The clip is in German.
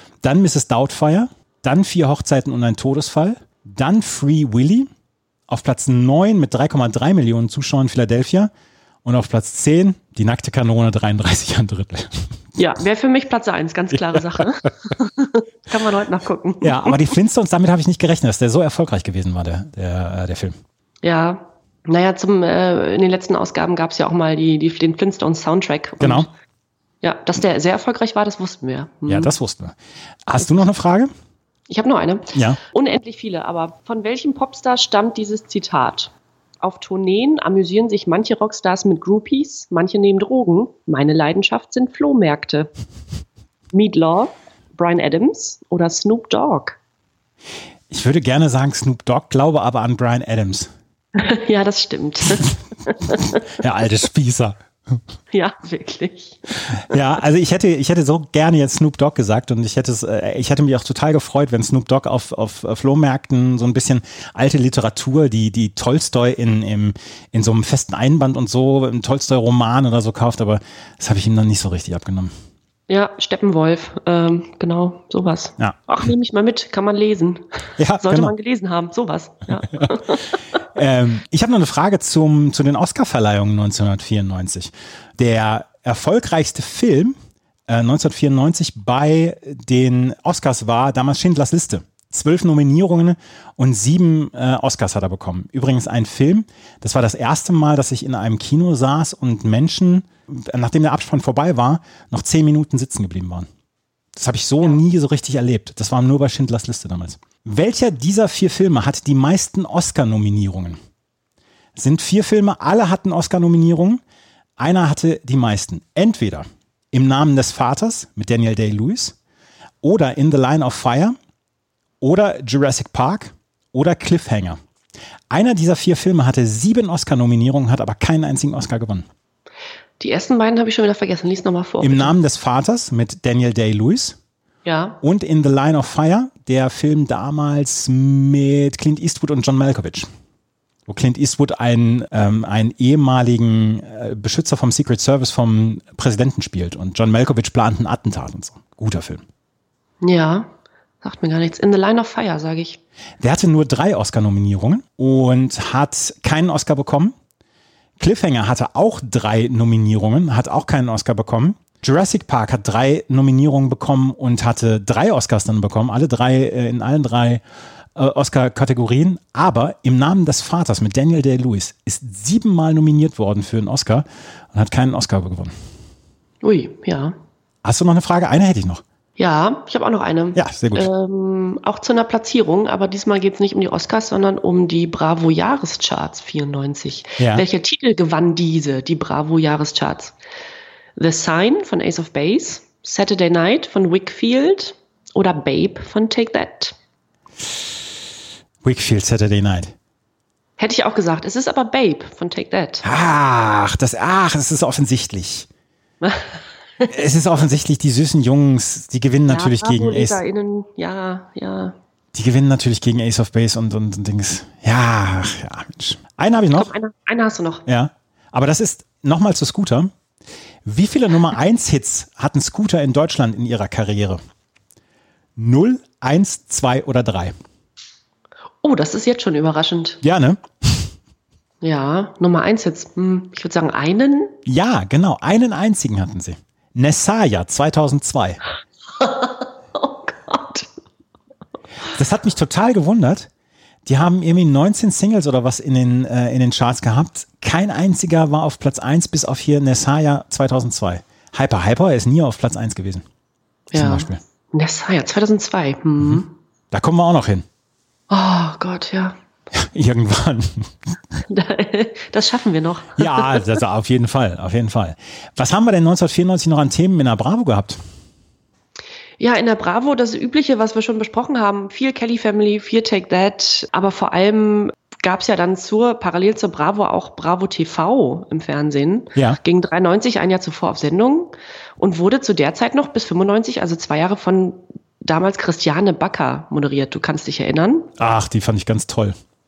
Dann Mrs. Doubtfire. Dann Vier Hochzeiten und ein Todesfall. Dann Free Willy. Auf Platz 9 mit 3,3 Millionen Zuschauern Philadelphia. Und auf Platz 10 die nackte Kanone 33 ein Drittel. Ja, wäre für mich Platz eins, ganz klare Sache. Kann man heute nachgucken. Ja, aber die Flintstones, damit habe ich nicht gerechnet, dass der so erfolgreich gewesen war, der, der, äh, der Film. Ja. Naja, zum, äh, in den letzten Ausgaben gab es ja auch mal die, die, den Flintstones Soundtrack. Und Genau. Ja, dass der sehr erfolgreich war, das wussten wir. Hm. Ja, das wussten wir. Hast du noch eine Frage? Ich habe noch eine. Ja. Unendlich viele, aber von welchem Popstar stammt dieses Zitat? Auf Tourneen amüsieren sich manche Rockstars mit Groupies, manche nehmen Drogen. Meine Leidenschaft sind Flohmärkte. Meat Law, Brian Adams oder Snoop Dogg? Ich würde gerne sagen Snoop Dogg, glaube aber an Brian Adams. ja, das stimmt. Der alte Spießer. ja, wirklich. Ja, also ich hätte, ich hätte so gerne jetzt Snoop Dogg gesagt und ich hätte es, äh, ich hätte mich auch total gefreut, wenn Snoop Dogg auf, auf Flohmärkten so ein bisschen alte Literatur, die, die Tolstoi in, im, in so einem festen Einband und so, im Tolstoi-Roman oder so kauft, aber das habe ich ihm dann nicht so richtig abgenommen. Ja, Steppenwolf, ähm, genau, sowas. Ja. Ach, nehme ich mal mit, kann man lesen. Ja, Sollte genau. man gelesen haben, sowas. Ja. Ähm, ich habe noch eine Frage zum, zu den Oscar-Verleihungen 1994. Der erfolgreichste Film äh, 1994 bei den Oscars war damals Schindlers Liste. Zwölf Nominierungen und sieben äh, Oscars hat er bekommen. Übrigens ein Film, das war das erste Mal, dass ich in einem Kino saß und Menschen, nachdem der Abspann vorbei war, noch zehn Minuten sitzen geblieben waren. Das habe ich so nie so richtig erlebt. Das war nur bei Schindlers Liste damals. Welcher dieser vier Filme hat die meisten Oscar-Nominierungen? Sind vier Filme, alle hatten Oscar-Nominierungen. Einer hatte die meisten. Entweder Im Namen des Vaters mit Daniel Day-Lewis oder In the Line of Fire oder Jurassic Park oder Cliffhanger. Einer dieser vier Filme hatte sieben Oscar-Nominierungen, hat aber keinen einzigen Oscar gewonnen. Die ersten beiden habe ich schon wieder vergessen. Lies nochmal vor. Im bitte. Namen des Vaters mit Daniel Day-Lewis Ja. und In the Line of Fire, der Film damals mit Clint Eastwood und John Malkovich. Wo Clint Eastwood einen, ähm, einen ehemaligen äh, Beschützer vom Secret Service vom Präsidenten spielt und John Malkovich plant ein Attentat und so. Guter Film. Ja. Sagt mir gar nichts. In the Line of Fire, sage ich. Der hatte nur drei Oscar-Nominierungen und hat keinen Oscar bekommen. Cliffhanger hatte auch drei Nominierungen, hat auch keinen Oscar bekommen. Jurassic Park hat drei Nominierungen bekommen und hatte drei Oscars dann bekommen, alle drei äh, in allen drei äh, Oscar-Kategorien. Aber im Namen des Vaters mit Daniel Day-Lewis ist siebenmal nominiert worden für einen Oscar und hat keinen Oscar gewonnen. Ui, ja. Hast du noch eine Frage? Eine hätte ich noch. Ja, ich habe auch noch eine. Ja, sehr gut. Ähm, auch zu einer Platzierung, aber diesmal geht es nicht um die Oscars, sondern um die Bravo Jahrescharts 94. Ja. Welcher Titel gewann diese, die Bravo Jahrescharts? The Sign von Ace of Base, Saturday Night von Wickfield oder Babe von Take That? Wickfield Saturday Night. Hätte ich auch gesagt. Es ist aber Babe von Take That. Ach, das, ach, das ist offensichtlich. es ist offensichtlich, die süßen Jungs, die gewinnen natürlich ja, gegen Ace. Innen, ja, ja. Die gewinnen natürlich gegen Ace of Base und, und, und Dings. Ja, ach, ja, Mensch. Einen habe ich noch. Einer, einer hast du noch. Ja. Aber das ist nochmal zu Scooter. Wie viele Nummer 1 Hits hatten Scooter in Deutschland in ihrer Karriere? 0, 1, 2 oder 3? Oh, das ist jetzt schon überraschend. Ja, ne? Ja, Nummer 1 jetzt. Hm, ich würde sagen einen. Ja, genau. Einen einzigen hatten sie. Nessaya 2002. oh Gott. Das hat mich total gewundert. Die haben irgendwie 19 Singles oder was in den, äh, in den Charts gehabt. Kein einziger war auf Platz 1 bis auf hier Nessaya 2002. Hyper Hyper ist nie auf Platz 1 gewesen. Ja. Zum Beispiel. Nessaya 2002. Hm. Mhm. Da kommen wir auch noch hin. Oh Gott, ja. Irgendwann. Das schaffen wir noch. Ja, das auf jeden Fall, auf jeden Fall. Was haben wir denn 1994 noch an Themen in der Bravo gehabt? Ja, in der Bravo das Übliche, was wir schon besprochen haben. Viel Kelly Family, viel Take That, aber vor allem gab es ja dann zur, parallel zur Bravo auch Bravo TV im Fernsehen. Ja. Ging 93 ein Jahr zuvor auf Sendung und wurde zu der Zeit noch bis 95, also zwei Jahre von damals Christiane Backer moderiert. Du kannst dich erinnern. Ach, die fand ich ganz toll.